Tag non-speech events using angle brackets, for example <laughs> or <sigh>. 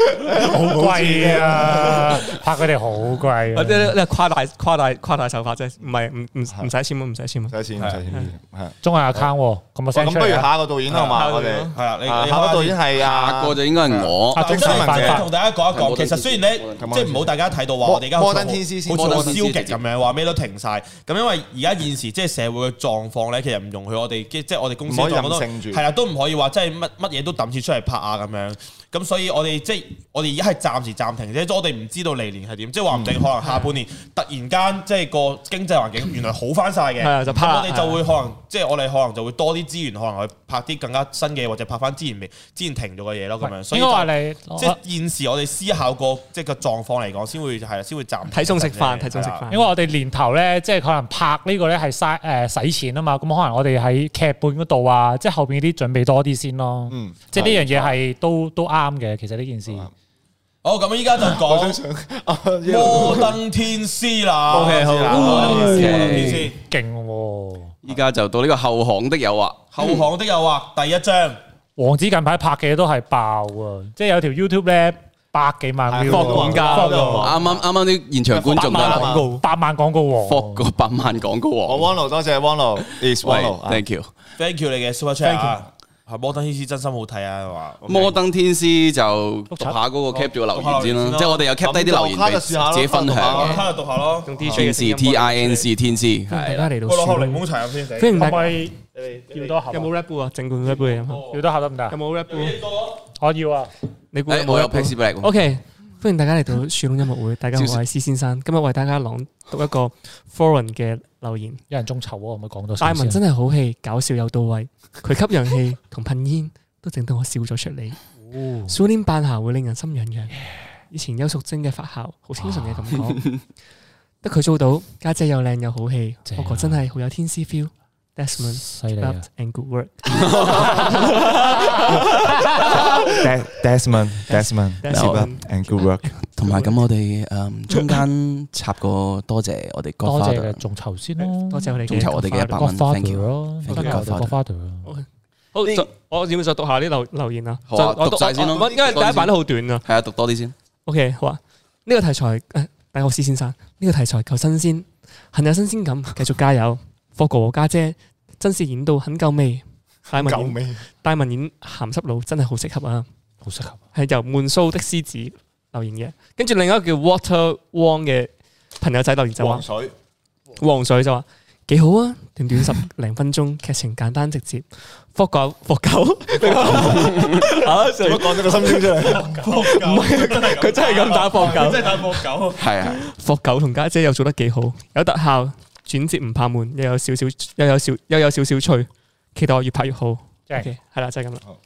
好貴啊！ <laughs> 拍佢哋好貴或啊，者你誇大誇大誇大手法啫，唔係唔唔唔使千啊蚊，唔使千蚊唔。使錢，唔使錢，係。中下 account 喎，咁我哦咁 send 出不如嚟啊。下一個導演啦，好嘛？下我一個導哋演係啦，你啊你下一個導演係下啊個就應該係我啊，。中真山文係者同大家講一講，其實雖然咧，即係唔好大家睇到話我哋而家好似好 Modern 天師先好似好消極咁樣，話咩都停晒。咁因為而家現時即係社會嘅狀況咧，其實唔容許我哋即即係我哋公司唔可以狀況都任性住係啦，都唔可以話即係乜乜嘢都抌錢出嚟拍啊咁樣。咁所以我哋即係我哋而家係暫時暫停啫，即係我哋唔知道嚟年係點，即係話唔定可能下半年突然間即係個經濟環境原來好翻晒嘅係啊，就拍咁啦我哋就會可能即係我哋可能就會多啲資源，可能去拍啲更加新嘅或者拍翻之前未之前停咗嘅嘢咯，咁樣。所以應該就話你即係現時我哋思考過即係個狀況嚟講，先會係啦啊先會暫停睇餸食飯，咁樣睇餸食飯因。為我哋年頭咧，即係可能拍呢個咧係嘥誒使錢啊嘛，咁可能我哋喺劇本嗰度啊，即係後邊啲準備多啲先咯。嗯即係呢樣嘢係都都啱嘅，其實呢件事。好，咁依家就講摩登天師啦。 OK，好摩登天師，勁喎！依家就到呢個後巷的誘惑，後巷的誘惑第一章，王子近排拍嘅都係爆啊！即係有條 YouTube 咧百幾萬 view，放廣告放廣告啱啱啱啱啲現場觀眾百萬都廣告，百萬廣告霍王。個百萬廣告 <laughs> 我王，汪路多謝汪路，is 汪喂路啊。 ，thank you。 thank you 你嘅 super chat 啊，係摩登天師真心好睇啊，話摩登天師就讀讀下嗰個 cap 咗個留言先讀下留言先啦啦，即係我哋有 cap 低啲留言俾自己分享嘅。卡就讀下咯，用 DJ 天嘅聲音師 T I N C 天師大啊嗯係家啦，嚟我落學到檸檬茶飲先歡死。可迎大唔可家。以要多盒啊？有冇 rap 啊？整罐 rap 嚟飲下。要多盒得啊唔有得？冇 rap 我要啊！你估有誒，我冇有 rap Pax Black 喎。 O K，歡迎大家嚟到樹窿音樂會。大家好，照我係施先生，今日為大家朗讀一個 foreign 嘅留言。有人眾籌喎，可唔可以講多大少文先？真係好戲，搞笑又到位，佢 <laughs> 吸氧氣同噴煙都整到我笑咗出嚟。蘇聯扮校會令人心癢癢，以前邱淑貞嘅發校好清純嘅 <laughs> 感覺，得佢做到，家姐又靚又好戲，正啊我哥真係好有天師 feel。Desmond 犀利啊 loved！and good work。 De- Desmond Desmond Desmond and good work。同埋咁，我哋誒中間插個多謝我哋多謝 Godfather 嘅眾籌先咯，多謝我哋眾籌我哋嘅一百 Godfather 萬 thank Godfather you。咯，多 Thank you，謝我哋 Godfather 咯。好，就我要唔要再讀下啲留留言啊？好啊就我讀晒先咯我因為第一版都好短啊。係啊，讀多啲先。 OK，好啊。呢、個題材，誒、大家好，施先生，呢、個題材夠新鮮，很有新鮮 <laughs> 感，繼續加油。霍哥和家姐真是演到很夠味，大文演命！大文演鹹濕佬真係好適合啊！好適合。係由悶騷的獅子留言嘅，跟住另一個叫 Water Wong 嘅朋友仔留言就話黃。水黃水就話幾好啊，短短十零分鐘，劇情簡單直接。霍狗霍狗， <laughs> 啊做乜講咗個心聲出嚟？唔係佢真係咁打霍狗，係打波狗，係啊，霍狗同家姐又做得幾好，有特效，轉折唔怕悶，又有少少，又有少，又有少少趣，期待越拍越好。正 OK，係啦，就係咁啦。